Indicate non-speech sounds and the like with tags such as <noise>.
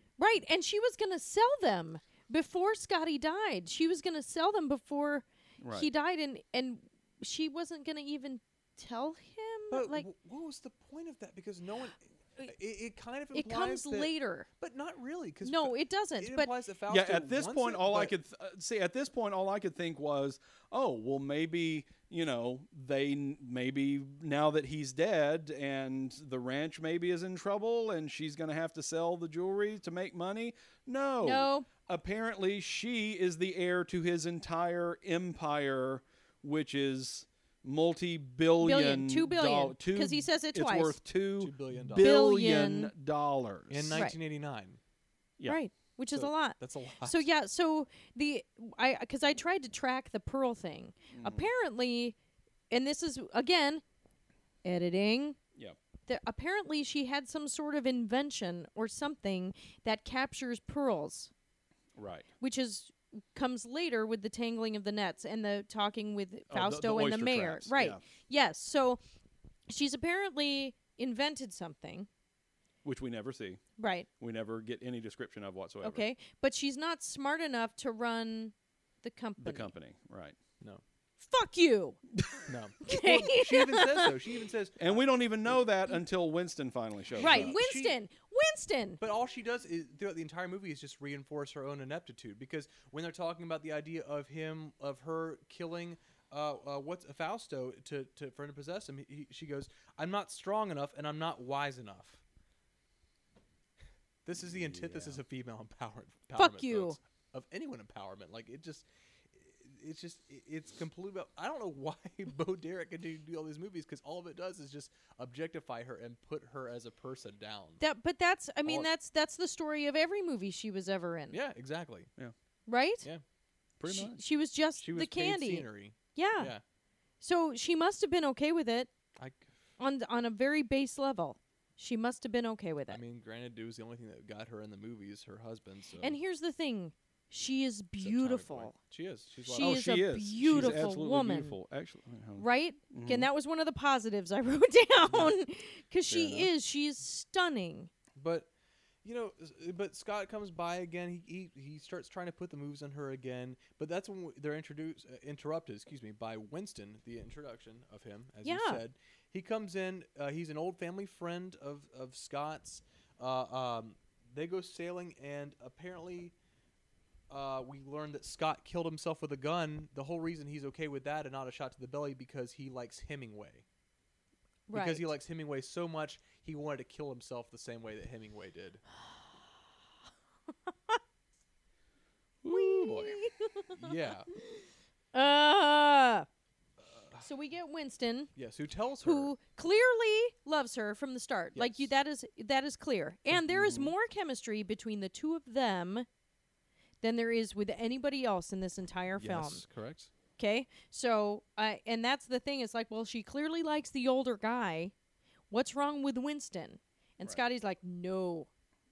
Right. And she was going to sell them before Scotty died. She was going to sell them before he Right. died, and and she wasn't going to even tell him. But like, Uh, wh- what was the point of that? Because no one. It, it kind of it implies comes that- later. but not really. Because No, it doesn't. It but implies that Fausto yeah, at this wants point, it, all I but- could th- uh, see at this point, all I could think was, oh, well, maybe you know they n- maybe now that he's dead and the ranch maybe is in trouble and she's going to have to sell the jewelry to make money. No, Oh, No. Apparently, she is the heir to his entire empire, which is multi-billion, Billion, two billion, doll- two- 'cause he says it it's twice. worth two, Two billion dollars. billion Billion. dollars in Right. 1989. Yeah. Right, which is a So lot. <laughs> That's a lot. So yeah, so the I because I tried to track the pearl thing. Mm. Apparently, and this is again editing. Yeah. The, apparently, she had some sort of invention or something that captures pearls, Right. which is comes later with the tangling of the nets and the talking Oh, with the Fausto and the oyster mayor. traps, Right. yeah. Yes. So she's apparently invented something. Which we never see. Right. We never get any description of whatsoever. Okay. But she's not smart enough to run the company. The company, right. no, Fuck you. <laughs> no. Okay. she even says so. She even says. And we don't even know that until Winston finally shows right. up. She- Winston. Winston. Oh, But all she does is throughout the entire movie is just reinforce her own ineptitude because when they're talking about the idea of him of her killing uh, uh, what's Fausto to, to for him to possess him, he, she goes, "I'm not strong enough and I'm not wise enough." This is the antithesis of female <laughs> empowerment. Fuck empowerment, you. folks, of anyone empowerment, like it just. It's just it- it's complete. about- I don't know <laughs> why Bo Derek continued to do all these movies because all of it does is just objectify her and put her as a person down. That. But that's. I mean, Or- that's that's the story of every movie she was ever in. Oh. Yeah, exactly. Right. Yeah, Pretty She, much. she was just She was the paid candy. scenery. Yeah. Yeah, So she must have been okay with it I, on th- on a very base level. She must have been okay with it. I mean, granted, it was the only thing that got her in the movies. Her husband. So and here's the thing, she is uh, it's a counterpoint. beautiful. She is. She's She like, oh, is she a is. beautiful She's absolutely woman. beautiful. Actually, hold on. right? And that was one of the positives I <laughs> wrote down <laughs> because she is she is stunning. but you know, s- but Scott comes by again. He he, he starts trying to put the moves on her again. But that's when w- they're introduced, uh, interrupted. Excuse me, by Winston. The introduction of him, as you Yeah. said, he comes in. Uh, he's an old family friend of of Scott's. Uh, um, they go sailing, and apparently. uh, we learned that Scott killed himself with a gun. The whole reason he's okay with that and not a shot to the belly because he likes Hemingway. Right. Because he likes Hemingway so much, he wanted to kill himself the same way that Hemingway <laughs> did. Ooh, boy. yeah. Uh, <sighs> so we get Winston, Yes. Who tells her? who clearly loves her from the start. Like you, Yes. Mm-hmm. that is that is clear. And there is more chemistry between the two of them than there is with anybody else in this entire film. Yes. Correct. Okay, so I and that's the thing. It's like, well, she clearly likes the older guy. What's wrong with Winston? And Scotty's like, no.